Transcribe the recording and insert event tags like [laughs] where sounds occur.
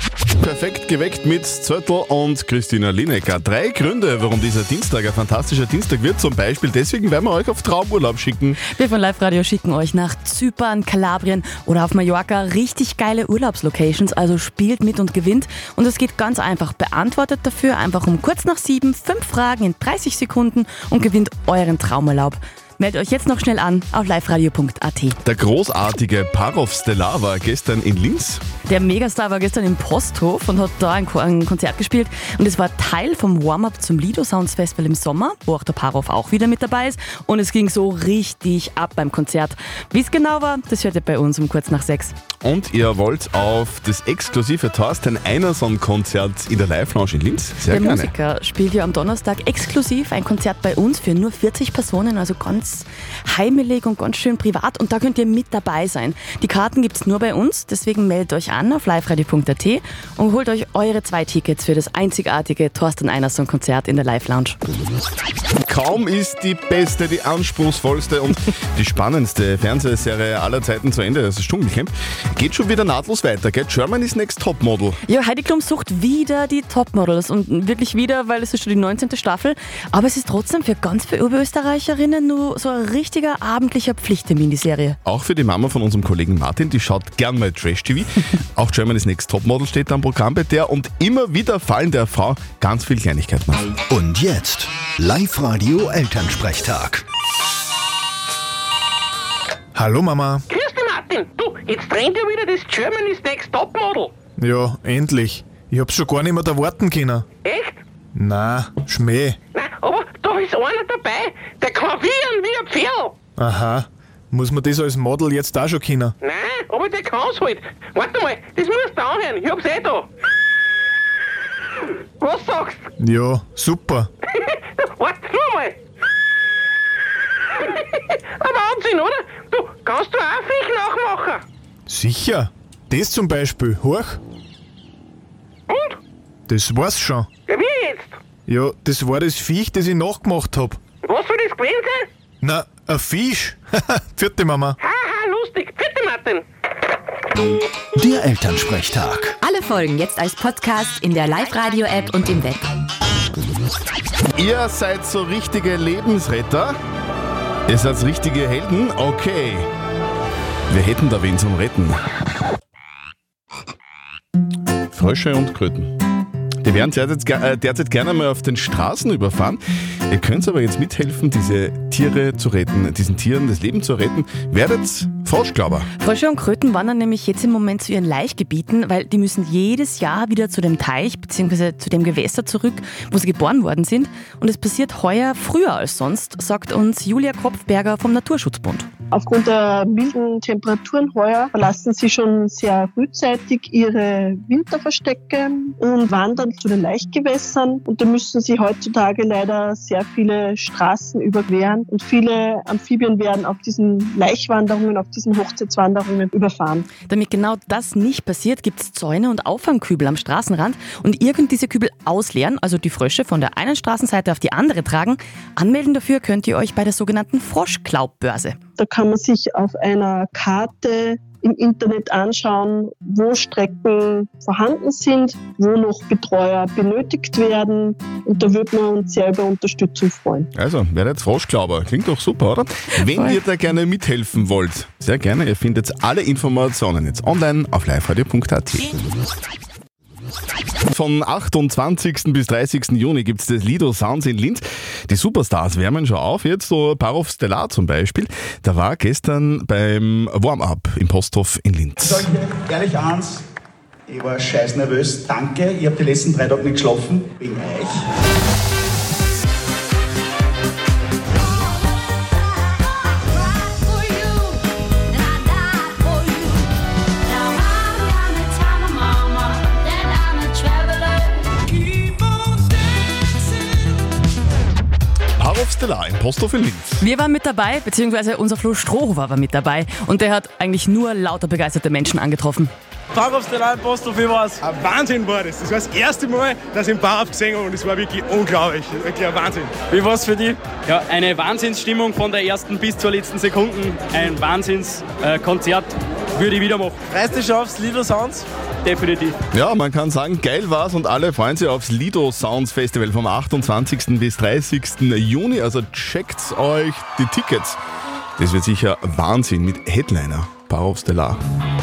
Perfekt geweckt mit Zöttl und Christina Linecker. Drei Gründe, warum dieser Dienstag ein fantastischer Dienstag wird. Zum Beispiel deswegen werden wir euch auf Traumurlaub schicken. Wir von Live Radio schicken euch nach Zypern, Kalabrien oder auf Mallorca richtig geile Urlaubslocations. Also spielt mit und gewinnt. Und es geht ganz einfach. Beantwortet dafür einfach um kurz nach sieben fünf Fragen in 30 Sekunden und gewinnt euren Traumurlaub. Meldet euch jetzt noch schnell an auf liveradio.at. Der großartige Parov Stella war gestern in Linz. Der Megastar war gestern im Posthof und hat da ein Ko- ein Konzert gespielt. Und es war Teil vom Warm-up zum Lido Sounds Festival im Sommer, wo auch der Parov auch wieder mit dabei ist. Und es ging so richtig ab beim Konzert. Wie es genau war, das hört ihr bei uns um kurz nach sechs. Und ihr wollt auf das exklusive Thorsten Einerson-Konzert in der Live-Lounge in Linz? Sehr Der gerne. Musiker spielt ja am Donnerstag exklusiv ein Konzert bei uns für nur 40 Personen, also ganz heimelig und ganz schön privat. Und da könnt ihr mit dabei sein. Die Karten gibt's nur bei uns, deswegen meldet euch an auf liveradio.at und holt euch eure zwei Tickets für das einzigartige Thorsten Einerson-Konzert in der Live-Lounge. Kaum ist die beste, die anspruchsvollste [laughs] und die spannendste Fernsehserie aller Zeiten zu Ende, das ist Dschungelcamp, geht schon wieder nahtlos weiter, gell? Germany's Next Topmodel. Ja, Heidi Klum sucht wieder die Topmodels und wirklich wieder, weil es ist schon die 19. Staffel. Aber es ist trotzdem für ganz viele Österreicherinnen nur so ein richtiger abendlicher Pflichttermin, die Serie. Auch für die Mama von unserem Kollegen Martin, die schaut gern mal Trash-TV. Auch Germany's Next Topmodel steht da am Programm bei der und immer wieder fallen der Frau ganz viel Kleinigkeiten auf. Und jetzt Live-Radio Elternsprechtag. Hallo Mama. Grüß dich, Martin. Du, jetzt trennt ja wieder das Germany's Next Topmodel. Ja, endlich. Ich hab's schon gar nicht mehr da warten können. Echt? Na, Schmäh. Nein, aber da ist einer dabei, der kann wiehern wie ein Pferd. Aha. Muss man das als Model jetzt da schon können? Nein, aber der kann's halt. Warte mal, das musst du anhören. Ich hab's eh da. Was sagst du? Ja, super. Warte, nur mal. [laughs] Ein Wahnsinn, oder? Du, kannst du auch Fisch nachmachen? Sicher. Das zum Beispiel, hoch. Und? Das war's schon. Ja, wie jetzt? Ja, das war das Viech, das ich nachgemacht hab. Was soll das gewesen sein? Na, ein Fisch. [laughs] Vierte Mama. Haha, lustig. Bitte, Martin. Der Elternsprechtag. Alle Folgen jetzt als Podcast in der Live-Radio-App und im Web. Ihr seid so richtige Lebensretter. Ihr seid richtige Helden. Okay. Wir hätten da wen zum Retten. Frösche und Kröten. Die werden derzeit, ge- äh, derzeit gerne mal auf den Straßen überfahren. Ihr könnt aber jetzt mithelfen, diese Tiere zu retten, diesen Tieren das Leben zu retten. Werdet Froschglauber. Frösche und Kröten wandern nämlich jetzt im Moment zu ihren Laichgebieten, weil die müssen jedes Jahr wieder zu dem Teich bzw. zu dem Gewässer zurück, wo sie geboren worden sind. Und es passiert heuer früher als sonst, sagt uns Julia Kopfberger vom Naturschutzbund. Aufgrund der milden Temperaturen heuer verlassen sie schon sehr frühzeitig ihre Winterverstecke und wandern zu den Laichgewässern. Und da müssen sie heutzutage leider sehr viele Straßen überqueren. Und viele Amphibien werden auf diesen Laichwanderungen, auf diesen Hochzeitswanderungen überfahren. Damit genau das nicht passiert, gibt es Zäune und Auffangkübel am Straßenrand. Und ihr könnt diese Kübel ausleeren, also die Frösche von der einen Straßenseite auf die andere tragen. Anmelden dafür könnt ihr euch bei der sogenannten Froschklaubbörse. Da kann man sich auf einer Karte im Internet anschauen, wo Strecken vorhanden sind, wo noch Betreuer benötigt werden. Und da würden wir uns sehr über Unterstützung freuen. Also, werdet Froschglauber. Klingt doch super, oder? Wenn ihr da gerne mithelfen wollt, sehr gerne. Ihr findet alle Informationen jetzt online auf liveradio.at. Von 28. bis 30. Juni gibt es das Lido Sounds in Linz. Die Superstars wärmen schon auf, jetzt so Parov Stellar zum Beispiel. Da war gestern beim Warm-Up im Posthof in Linz. sage ehrlich eins, ich war scheiß nervös. Danke, ich habe die letzten drei Tage nicht geschlafen. Wegen euch. Parov Stellar im Posthof in Linz. Wir waren mit dabei, beziehungsweise unser Flo Strohhofer war mit dabei. Und der hat eigentlich nur lauter begeisterte Menschen angetroffen. Park auf der Post auf was. Ein Wahnsinn war das. Das war das erste Mal, dass ich einen Park gesehen habe und es war wirklich unglaublich. Wirklich ein Wahnsinn. Wie war es für dich? Ja, eine Wahnsinnsstimmung von der ersten bis zur letzten Sekunde. Ein Wahnsinnskonzert. Würde ich wieder machen. Reißt dich aufs Lido Sounds? Definitiv. Ja, man kann sagen, geil war's und alle freuen sich aufs Lido Sounds Festival vom 28. bis 30. Juni. Also checkt euch die Tickets. Das wird sicher Wahnsinn mit Headliner Barov Stellar.